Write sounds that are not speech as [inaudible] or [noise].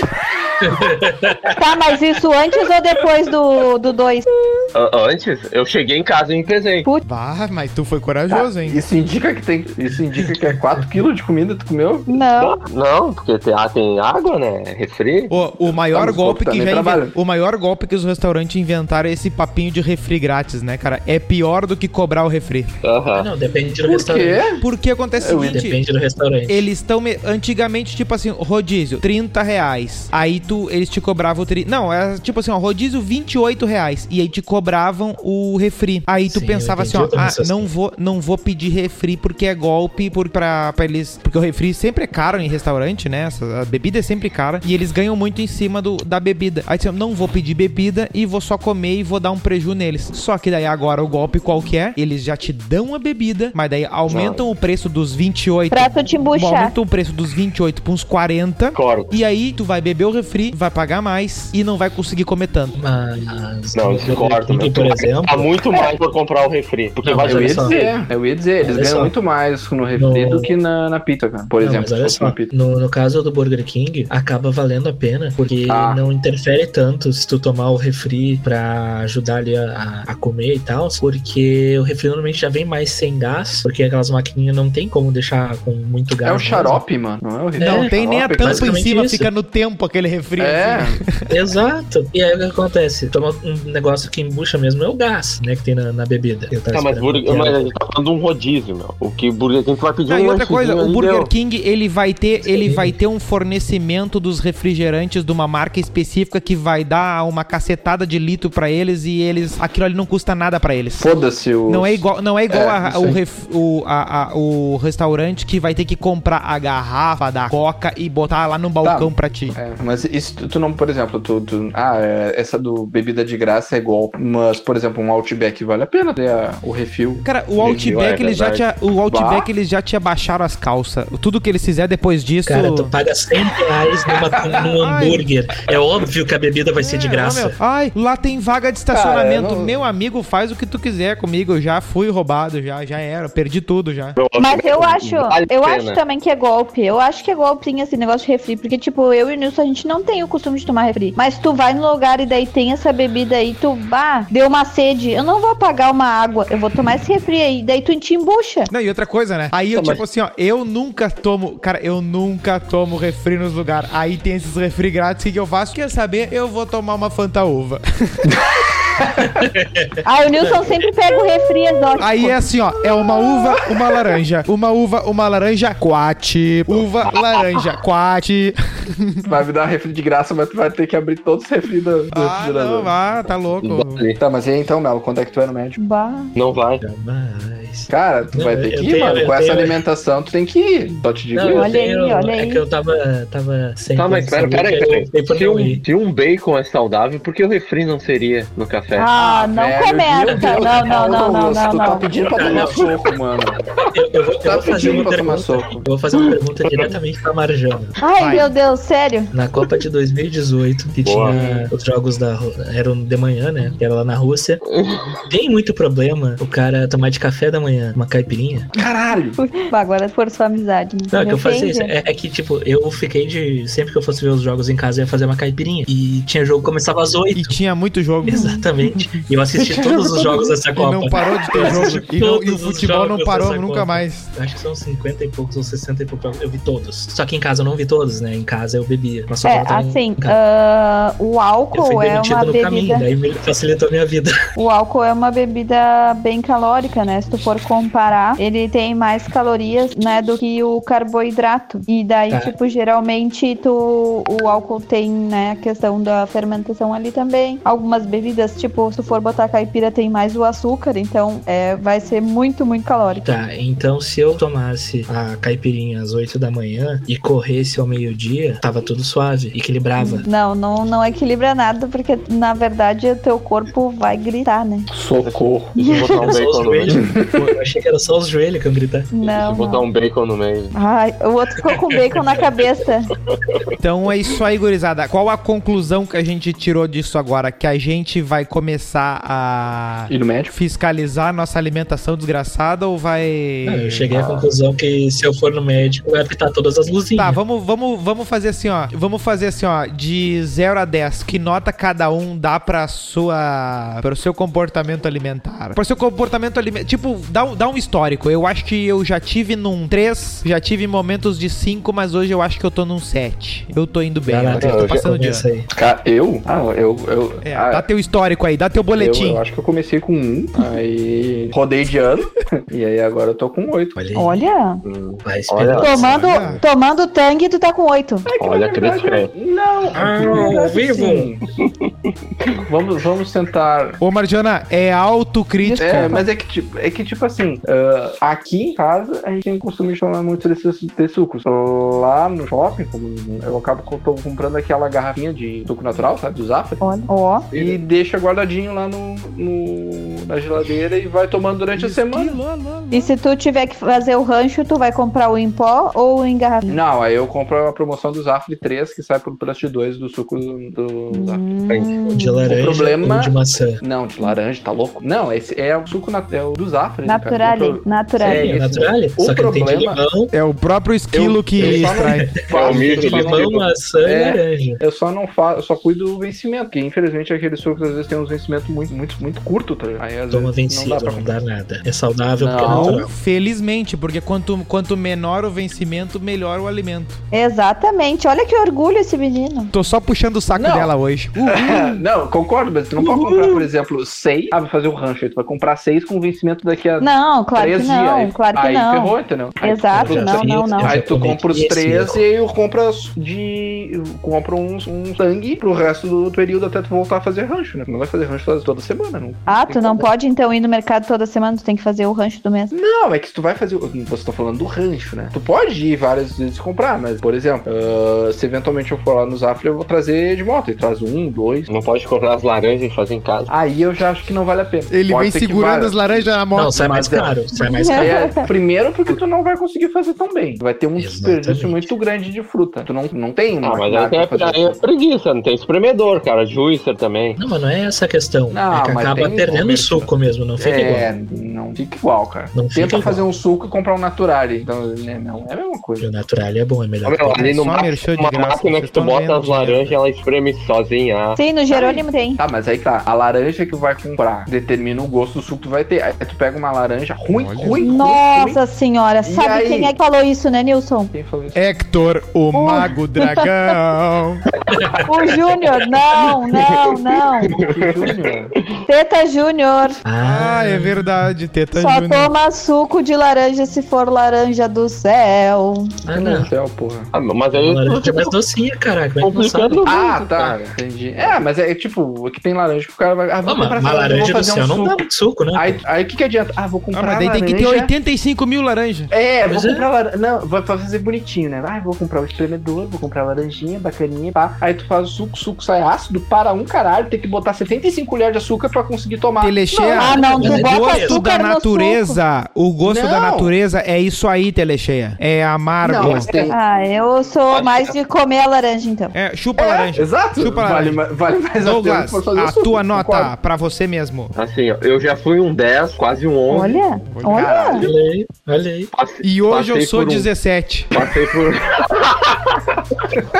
Tá, mas isso antes ou depois do 2? Ah, antes, eu cheguei em casa e me pesei. Bah, mas tu foi corajoso, hein? Tá, Isso indica que tem. Isso indica que é 4kg de comida que tu comeu? não. Não, porque tem, ah, tem água, né? Refri. O, o maior Vamos, golpe tá que nem já inven- trabalho. o maior golpe que os restaurantes inventaram é esse papinho de refri grátis, né, cara? É pior do que cobrar o refri. Aham. Não, depende do Por quê? restaurante. Porque acontece Eu o seguinte, Depende do restaurante. eles estão me- antigamente tipo assim, rodízio, 30 reais. Aí tu eles te cobravam o tri... não, era tipo assim, ó, rodízio 28 reais e aí te cobravam o refri. Aí tu Sim, eu pensava assim, ó, entendi, eu ah, também sou não vou não vou pedir refri porque é golpe por para eles, porque o refri sempre é caro em restaurante, né? Essa- a bebida é sempre cara e eles ganham muito em cima do, da bebida. Aí tu assim, não vou pedir bebida e vou só comer e vou dar um preju neles. Só que daí agora o golpe qual que é? Eles já te dão a bebida, mas daí aumentam o preço dos 28 Pra tu te embuchar. Aumenta o preço dos 28 para uns 40. Corta. E aí tu vai beber o refri, vai pagar mais e não vai conseguir comer tanto. Mas. Não, eu discordo, meu. Tudo, por exemplo. Tá muito mais pra comprar o refri. Porque Não, vai mas Eu olha ia só. dizer, eu ia dizer, eles Olha ganham só. muito mais no refri No- do que na, na pizza, cara. Por Não, exemplo, mas olha se fosse um uma só, pizza. no, no caso do Burger King, acaba valendo a pena, porque Ah. não interfere tanto se tu tomar o refri pra ajudar ali a, a- a comer e tal, porque o refri normalmente já vem mais sem gás, porque aquelas maquininhas não tem como deixar com muito gás. né? É o mesmo. xarope, mano. Não é o refri. Não é o tem nem a xarope, tampa em basicamente cima, isso. fica no tempo aquele refri. cara. É, assim. [laughs] Exato. E aí o que acontece? Toma um negócio que embucha mesmo é o gás, né, que tem na, na bebida. Eu tava Tá, mas, esperando burger, que era- mas a gente tá falando de um rodízio, meu. O que Burger King tu vai pedir Não, um e outra lanchezinho coisa, o ali, Burger deu. King ele vai ter, ele Sim. vai ter um fornecimento dos refrigerantes de uma marca específica que vai dar uma cacetada de litro pra eles e eles, aquilo ali não custa nada pra eles. foda-se o. Não é igual, não é igual É, a- isso o, aí. ref- o, a- a- o restaurante que vai ter que comprar a garrafa da coca e botar lá no balcão pra ti. É, mas isso tu, tu não, por exemplo, tu, tu- ah, é, essa do bebida de graça é golpe. Mas, por exemplo, um Outback vale a pena ter a- o refil. Cara, o é Outback, eles já te, verdade. o Outback eles já te abaixaram as calças. Tudo que eles fizer depois disso. Cara, então tu paga 100 reais [laughs] numa, num Ai. hambúrguer. É óbvio que a bebida vai ser de É, graça. ó, meu, Ai, lá tem vaga de estacionamento. Cara, eu não- Meu amigo, faz o que tu quiser comigo. Eu já fui roubado, já, já era. Perdi tudo já. Meu, Mas eu acho, vale a eu pena. acho também que é golpe. Eu acho que é golpe, sim, esse negócio de refri. Porque, tipo, eu e o Nilson, a gente não não tenho o costume de tomar refri. Mas tu vai no lugar e daí tem essa bebida aí, tu, bah, deu uma sede. Eu não vou pagar uma água, eu vou tomar esse refri aí. Daí tu te embucha. Não, e outra coisa, né? Aí eu, Tá, mas- tipo assim, ó, eu nunca tomo, cara, eu nunca tomo refri nos lugares. Aí tem esses refri grátis, o que, que eu faço? Quer saber? Eu vou tomar uma Fanta Uva. Aí o Nilson sempre pega o refri exótico. Aí é assim, ó, é uma uva, uma laranja. Uma uva, uma laranja, quate. Uva, laranja, quate. Vai me dar refri de graça, mas tu vai ter que abrir todos os refri do, do Ah, não, refrigerador. ah, tá louco. Vale. Tá, mas e aí então, Melo, quanto é que tu é no médico? Bah. Não vai. Jamais. Cara, tu Não, vai eu ter que ir, tenho- mano. eu Com essa tenho- alimentação, tu tem que ir. Só te digo Não, isso. eu Olha aí, tenho- olha É aí. que eu tava, tava sem. Tá, mas pera, condição, pera, aí, eu pera. aí. optei por Se não um, ir. se um bacon é saudável, por que o refri não seria no café? Ah, não Velho, meu começa. Deus, Não, não, não, não, Augusto, não, Tu tá não. pedindo pra tomar soco, mano. Eu, eu vou, eu Tá vou fazer pedindo uma pra tomar pergunta. soco. Eu vou fazer uma [laughs] pergunta diretamente pra Marjana. Ai, Vai. meu Deus, sério? Na Copa de 2018, que Boa. tinha os jogos da. Ru- eram de manhã, né? Que era lá na [laughs] Rússia. Tem muito problema o cara tomar de café da manhã uma caipirinha. Caralho. Bah, Agora forçou a amizade. né? Não, é que eu Me fazia isso. ofende. É, é que, tipo, eu fiquei de. Sempre que eu fosse ver os jogos em casa, eu ia fazer uma caipirinha. E tinha jogo que começava às E 8. tinha muito jogo. Exatamente. E eu [laughs] assisti todos os jogos dessa E Copa. não parou de ter jogo. E, não- e o Todos os futebol não jogos parou dessa nunca Copa. mais. Acho que são 50 e poucos ou 60 e poucos. Eu vi todos. Só que em casa eu não vi todos, né? Em casa eu bebia. Mas só É, tava tomando assim, em casa. ah, o Eu fui álcool é demitido uma no bebida. caminho, daí me- facilitou a minha vida. [laughs] O álcool é uma bebida bem calórica, né? Se tu for comparar, ele tem mais calorias, né, do que o carboidrato. E daí, Tá. tipo, geralmente tu, o álcool tem, né, a questão da fermentação ali também. Algumas bebidas, tipo, se tu for botar caipira, tem mais o açúcar, então é, vai ser muito, muito calórico. Tá, então se eu tomasse a caipirinha às 8 da manhã e corresse ao meio-dia, tava tudo suave, equilibrava. Não, não, não equilibra nada, porque na verdade o teu corpo vai gritar, né? Socorro. Deixa eu [laughs] botar um Era só os bacon no meio. joelhos. Pô, eu achei que era só os joelhos que eu gritar. Deixa eu Não. botar não. um bacon no meio. Ai, o outro ficou com bacon na cabeça. Então é isso aí, gurizada. Qual a conclusão que a gente tirou disso agora? Que a gente vai começar a E no médico? fiscalizar nossa alimentação desgraçada ou vai. Não, É, eu cheguei à conclusão que se eu for no médico, vai apitar todas as luzinhas. Tá, vamos, vamos, vamos fazer assim, ó. Vamos fazer assim, ó. De 0 a 10, que nota cada um dá pra sua. para o seu comportamento alimentar? Pro seu comportamento alimentar. Tipo, dá, um- dá um histórico. Eu acho que eu já tive num 3, já tive momentos de 5, mas hoje eu acho que eu tô num 7. Eu tô indo bem, Caraca, eu eu tô já tá passando de ano. Começa aí. Cara, eu? Ah, eu. eu É, ah, dá teu histórico aí, dá teu eu, boletim. eu acho que eu comecei com um, [laughs] aí rodei de ano, e aí agora eu tô com oito. Olha aí. Olha, Vai, olha. espera. tomando, olha. tomando tangue, tu tá com oito. Olha a crítica. Não! Ah, na verdade, ao vivo? sim. vamos, vamos tentar. Ô, Marjana, é autocrítica. É, mas é que, tipo, é que tipo assim, ah, aqui em casa a gente tem o costume de tomar muito desses de sucos. Lá no shopping, como eu acabo co- tô comprando aquela garrafinha de suco natural, sabe? Do Zafra. Olha, ó. E deixa guardadinho lá no, no- na geladeira e vai tomando durante a semana. E se tu tiver que fazer o rancho, tu vai comprar o em pó ou em garrafinha? Não, aí eu compro a promoção do Zafre 3, que sai pelo preço de 2 do suco do, do Zafre. Hum, De laranja problema- ou de maçã. Não, de laranja, tá louco? Não, esse é o suco nat- é o do Zafre. né, cara? natural, Eu tô- natural. É É, isso. natural, O só que tem de problema- limão, É o próprio esquilo que eu só não extrai. faço- É o milho eu só de não- limão, maçã e É. laranja. Eu só não faço, eu só cuido do vencimento, porque infelizmente aqueles sucos às vezes tem uns vencimentos muito, muito, muito curto, tá ligado? Aí às Toma vezes vencido, não dá, comprar. nada. É saudável porque é Não. natural. Felizmente, porque quanto, quanto menor o vencimento, melhor o alimento. Exatamente. Olha que orgulho esse menino. Tô só puxando o saco Não. dela hoje. [coughs] não, concordo, mas tu não pode comprar, por exemplo, 6, ah, vai fazer o rancho, aí tu vai comprar 6 com vencimento daqui a Não, claro que três não. dias. Aí, claro que aí não. ferrou, entendeu? Aí tu Exato, compra Eu os já não, fiz, não, não. eu já Aí tu cometi compra os esse três erro. e aí eu compro as de. compra uns, um sangue pro resto do período até tu voltar a fazer rancho, né? Tu Não vai fazer rancho toda- toda semana, não. Ah, tu não pode então ir no mercado toda semana, tu tem que fazer o rancho do mês. Não, é que se tu vai fazer. Você tá falando do rancho, né? Tu pode ir várias vezes comprar, mas, por exemplo, ah, se eventualmente eu for lá no Zafra, eu vou trazer de moto. E traz um, dois. Não pode comprar as laranjas e fazer em casa. Aí eu já acho que não vale a pena. Ele Pode vem ser que segurando valha. as laranjas Não, na mão. sai mais mas- caro. Sai mais caro. É, primeiro porque tu não vai conseguir fazer tão bem. Vai ter um Exatamente. desperdício muito grande de fruta. Tu não, não tem Ah, mas aí maquinário tem pra a fazer aí é preguiça, não tem espremedor, cara. Juicer também. Não, mas não é essa a questão. Não, é que mas acaba tem perdendo o comércio. suco mesmo, não fica igual. É, não não fica igual, cara. Não Tenta fica fazer um suco e comprar um naturale. Então, né, não é a mesma coisa. O natural é bom, é Ô, melhor. Ah, meu, ali no Só máquina, merchan de uma graça, máquina vocês que tu tão bota ganhando as laranjas, ela espreme sozinha. Sim, no Jerônimo tem. Tá, mas aí que tá. A laranja que tu vai comprar determina o gosto do suco que tu vai ter. Aí tu pega uma laranja ruim, Olha. ruim, ruim, ruim. Nossa senhora, E sabe aí? quem é que falou isso, né, Nilson? Quem falou isso? Hector, o Mago Dragão. O Júnior, não, não, [laughs] não. Que [laughs] Júnior. Teta Júnior. ah, é verdade, Teta Só Júnior. toma suco de laranja se for laranja do céu. Ah, Meu não. céu, porra. Ah, mas aí A tipo, eu laranja é tô mais docinha, caraca. Como é que não sabe? complicando Ah, muito, tá, entendi. É, mas é tipo, aqui tem laranja que o cara vai. Ah, Não, vou mas comprar uma essa laranja, laranja vou do fazer um céu não dá suco. muito suco, né? Aí aí o que, que adianta? Ah, vou comprar. Ah, mas daí tem que ter laranja. 85 mil laranjas. É, vou Pois é. comprar laranja. Não, vai pra fazer bonitinho, né? Ah, vou comprar o espremedor, vou comprar a laranjinha, bacaninha, pá. Aí tu faz o suco, o suco sai ácido para um caralho, tem que botar 75 colheres de açúcar pra conseguir tomar. Telecheia, Ah, não, tu o bota gosto é da açúcar no natureza, o gosto da Não. natureza é isso aí, Telecheia. É amargo. Não, mas tem. Ah, eu sou mais de comer a laranja, então. É, chupa É, laranja. Exato. Chupa vale, laranja. ma- vale mais Douglas, pena por fazer a suco, tua concordo. nota pra você mesmo. Assim, ó, eu já fui um 10, quase um 11. Olha, olha. Caralho. Olha aí, olha aí. passe- E hoje eu passei sou por um- 17. Passei por.